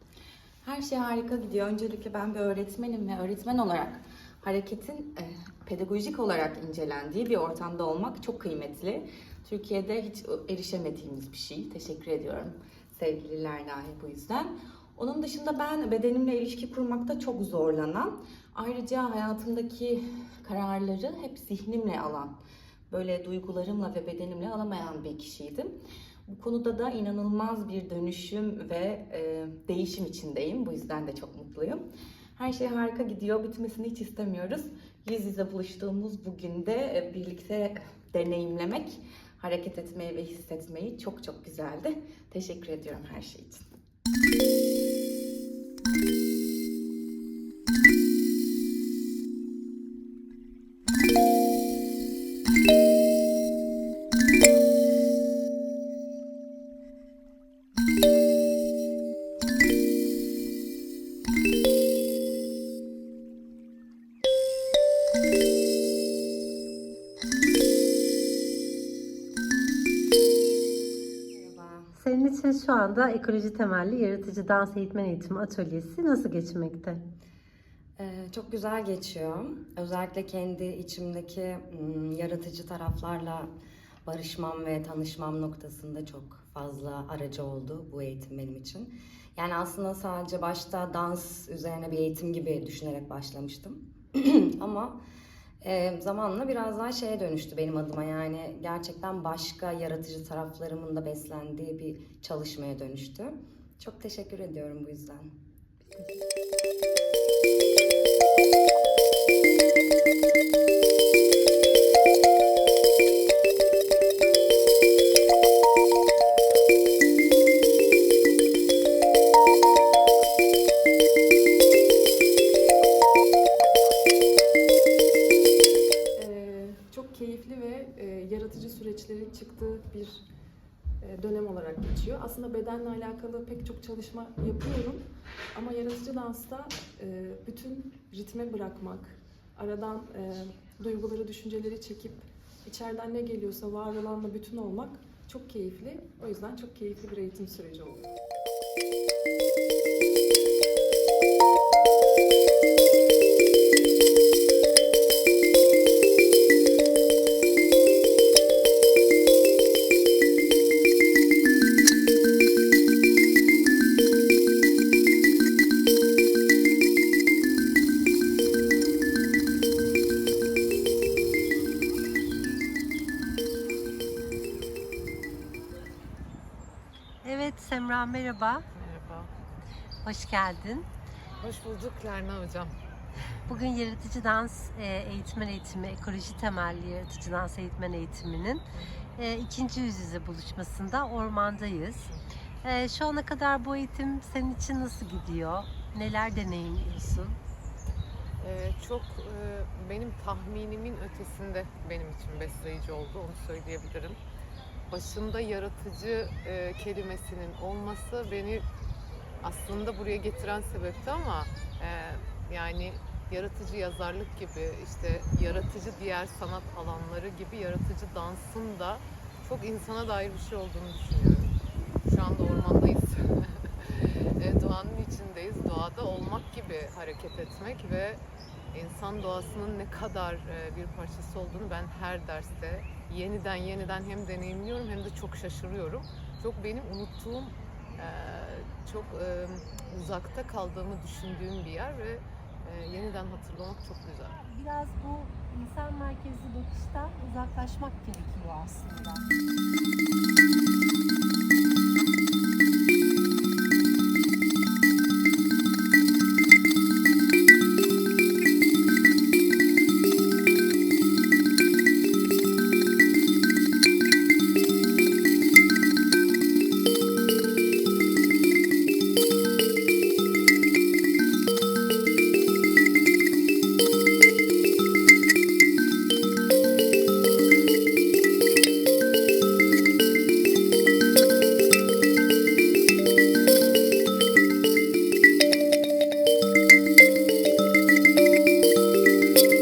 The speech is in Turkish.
Her şey harika gidiyor. Öncelikle ben bir öğretmenim ve öğretmen olarak hareketin e, pedagojik olarak incelendiği bir ortamda olmak çok kıymetli. Türkiye'de hiç erişemediğimiz bir şey. Teşekkür ediyorum sevgililer dahi bu yüzden. Onun dışında ben bedenimle ilişki kurmakta çok zorlanan, ayrıca hayatımdaki kararları hep zihnimle alan, böyle duygularımla ve bedenimle alamayan bir kişiydim. Bu konuda da inanılmaz bir dönüşüm ve e, değişim içindeyim. Bu yüzden de çok mutluyum. Her şey harika gidiyor. Bitmesini hiç istemiyoruz. Yüz yüze buluştuğumuz bugün de e, birlikte deneyimlemek, hareket etmeyi ve hissetmeyi çok çok güzeldi. Teşekkür ediyorum her şey için. İçin şu anda ekoloji temelli yaratıcı dans eğitmen eğitimi atölyesi nasıl geçmekte? Ee, çok güzel geçiyor. Özellikle kendi içimdeki mm, yaratıcı taraflarla barışmam ve tanışmam noktasında çok fazla aracı oldu bu eğitim benim için. Yani aslında sadece başta dans üzerine bir eğitim gibi düşünerek başlamıştım. Ama e, zamanla biraz daha şeye dönüştü benim adıma. Yani gerçekten başka yaratıcı taraflarımın da beslendiği bir çalışmaya dönüştü. Çok teşekkür ediyorum bu yüzden. Ee, bedenle alakalı pek çok çalışma yapıyorum ama yaratıcı dansta e, bütün ritme bırakmak, aradan e, duyguları, düşünceleri çekip içeriden ne geliyorsa var olanla bütün olmak çok keyifli. O yüzden çok keyifli bir eğitim süreci oldu. Semra merhaba, Merhaba. hoş geldin. Hoş bulduk Lerna Hocam. Bugün yaratıcı dans e, eğitmen eğitimi, ekoloji temelli yaratıcı dans eğitmen eğitiminin e, ikinci yüz yüze buluşmasında ormandayız. E, şu ana kadar bu eğitim senin için nasıl gidiyor? Neler deneyimliyorsun? Çok benim tahminimin ötesinde benim için besleyici oldu, onu söyleyebilirim. Başında yaratıcı e, kelimesinin olması beni aslında buraya getiren sebepti ama e, yani yaratıcı yazarlık gibi işte yaratıcı diğer sanat alanları gibi yaratıcı dansın da çok insana dair bir şey olduğunu düşünüyorum. Şu anda ormandayız. E, Doğanın içindeyiz. Doğada olmak gibi hareket etmek ve insan doğasının ne kadar e, bir parçası olduğunu ben her derste yeniden yeniden hem deneyimliyorum hem de çok şaşırıyorum. Çok benim unuttuğum, e, çok e, uzakta kaldığımı düşündüğüm bir yer ve e, yeniden hatırlamak çok güzel. Biraz bu insan merkezli bakıştan uzaklaşmak gerekiyor aslında.